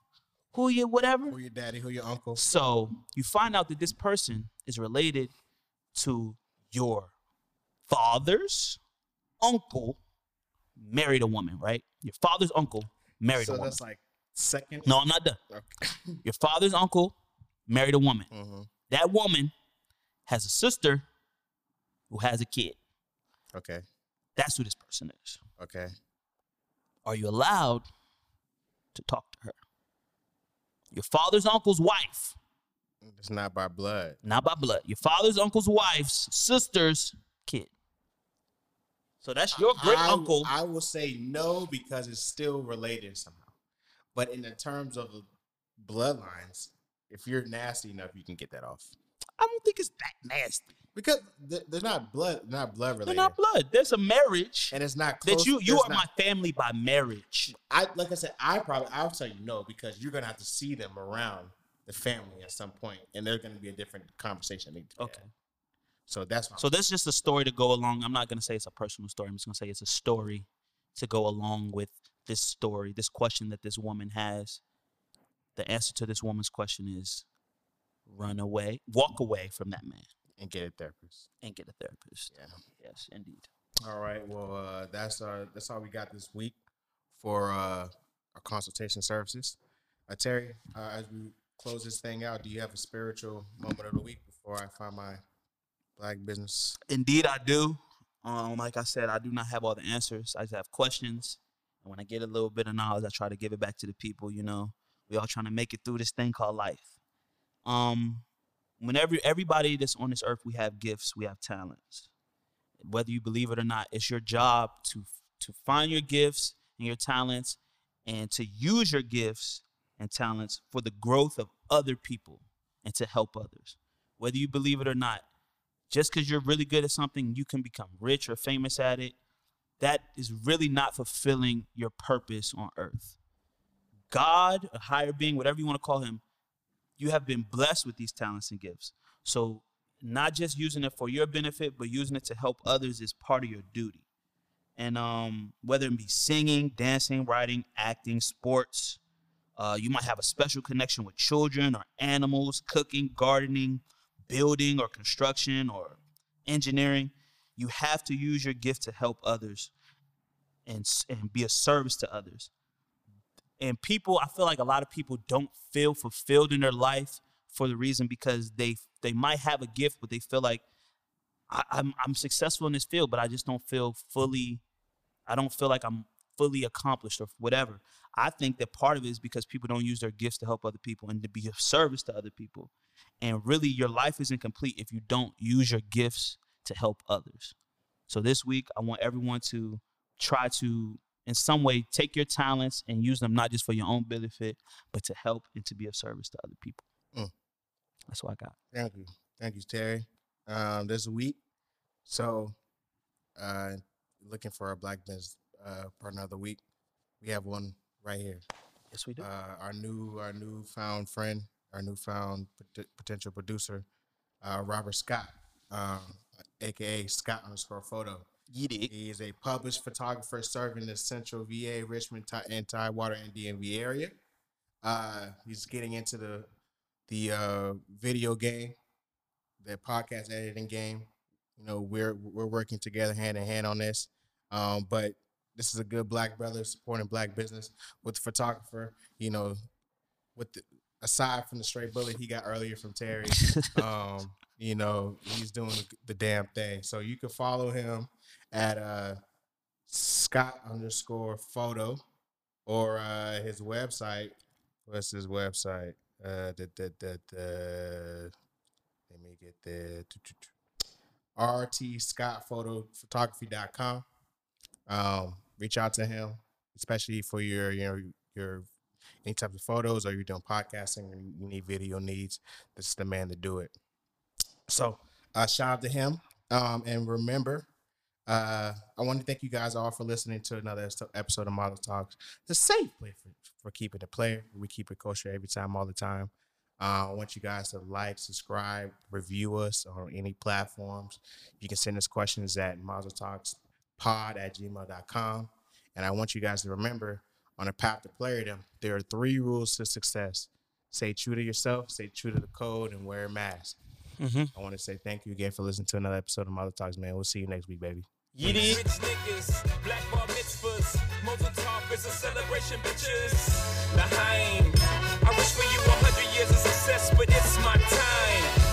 Who your whatever? Who your daddy? Who your uncle? So you find out that this person is related to your father's uncle married a woman, right? Your father's uncle married so a woman. that's like second. No, I'm not done. Your father's uncle married a woman. Mhm. That woman has a sister who has a kid. Okay. That's who this person is. Okay. Are you allowed to talk to her? Your father's uncle's wife, It's not by blood. not by blood, your father's uncle's wife's sister's kid. So that's your great I- uncle. I will say no because it's still related somehow. But in the terms of bloodlines, if you're nasty enough, you can get that off I don't think it's that nasty. because th- they're not blood, not blood They're related, not blood. There's a marriage and it's not close. that you you it's are not- my family by marriage. I like I said, I probably I would say no because you're gonna have to see them around the family at some point, and there's gonna be a different conversation. they- Okay. So that's why. So that's just a story to go along. I'm not gonna say it's a personal story. I'm just gonna say it's a story to go along with this story, this question that this woman has. The answer to this woman's question is run away, walk away from that man and get a therapist. and get a therapist. Yeah. Yes, indeed. All right. Well, uh, that's uh, that's all we got this week for uh, our consultation services. Uh, Terry, uh, as we close this thing out, do you have a spiritual moment of the week before I find my black business? Indeed, I do. Um, like I said, I do not have all the answers. I just have questions. And when I get a little bit of knowledge, I try to give it back to the people. You know, we all trying to make it through this thing called life. Um, whenever everybody that's on this earth, we have gifts, we have talents. Whether you believe it or not, it's your job to to find your gifts and your talents, and to use your gifts and talents for the growth of other people and to help others. Whether you believe it or not, just because you're really good at something, you can become rich or famous at it. That is really not fulfilling your purpose on earth. God, a higher being, whatever you want to call him, you have been blessed with these talents and gifts. So, not just using it for your benefit, but using it to help others is part of your duty. And um, whether it be singing, dancing, writing, acting, sports, uh, you might have a special connection with children or animals, cooking, gardening, building or construction or engineering. You have to use your gift to help others and, s- and be a service to others. And people, I feel like a lot of people don't feel fulfilled in their life for the reason because they they might have a gift, but they feel like I, I'm I'm successful in this field, but I just don't feel fully. I don't feel like I'm fully accomplished or whatever. I think that part of it is because people don't use their gifts to help other people and to be of service to other people. And really, your life isn't complete if you don't use your gifts to help others. So this week, I want everyone to try to, in some way, take your talents and use them not just for your own benefit, but to help and to be of service to other people. Mm. That's what I got. Thank you, thank you, Terry. Um, this week, so uh, looking for a black business uh, partner of the week. We have one right here. Yes, we do. Uh, our new, our newfound friend, our newfound pot- potential producer, uh, Robert Scott, um, aka Scott underscore photo. you did. He is a published photographer serving the Central VA, Richmond, Ti- and Tidewater and DMV area. Uh, he's getting into the the uh, video game, the podcast editing game. You know, we're we're working together hand in hand on this. Um, but this is a good black brother supporting black business with the photographer. You know, with the, aside from the straight bullet he got earlier from Terry, um, you know, he's doing the damn thing. So you can follow him at uh, Scott underscore photo or uh, his website. What's his website? Uh, the, the, the, the, let me get the rtscottphotophotography.com. Um, reach out to him, especially for your, you know, your any types of photos or you're doing podcasting and you need video needs, this is the man to do it. So uh, shout out to him. Um, and remember, uh, I want to thank you guys all for listening to another est- episode of Model Talks, the safe place for, for keeping the player. We keep it kosher every time, all the time. Uh, I want you guys to like, subscribe, review us on any platforms. You can send us questions at mazeltalkspod at gmail.com. And I want you guys to remember on a path to playerdom, there are three rules to success. Stay true to yourself, stay true to the code, and wear a mask. I want to say thank you again for listening to another episode of Mother Talks, man. We'll see you next week, baby. You did. Rich niggas, black bar mitzvahs, Mozart top is a celebration, bitches. Naheim, I wish for you 100 years of success, but it's my time.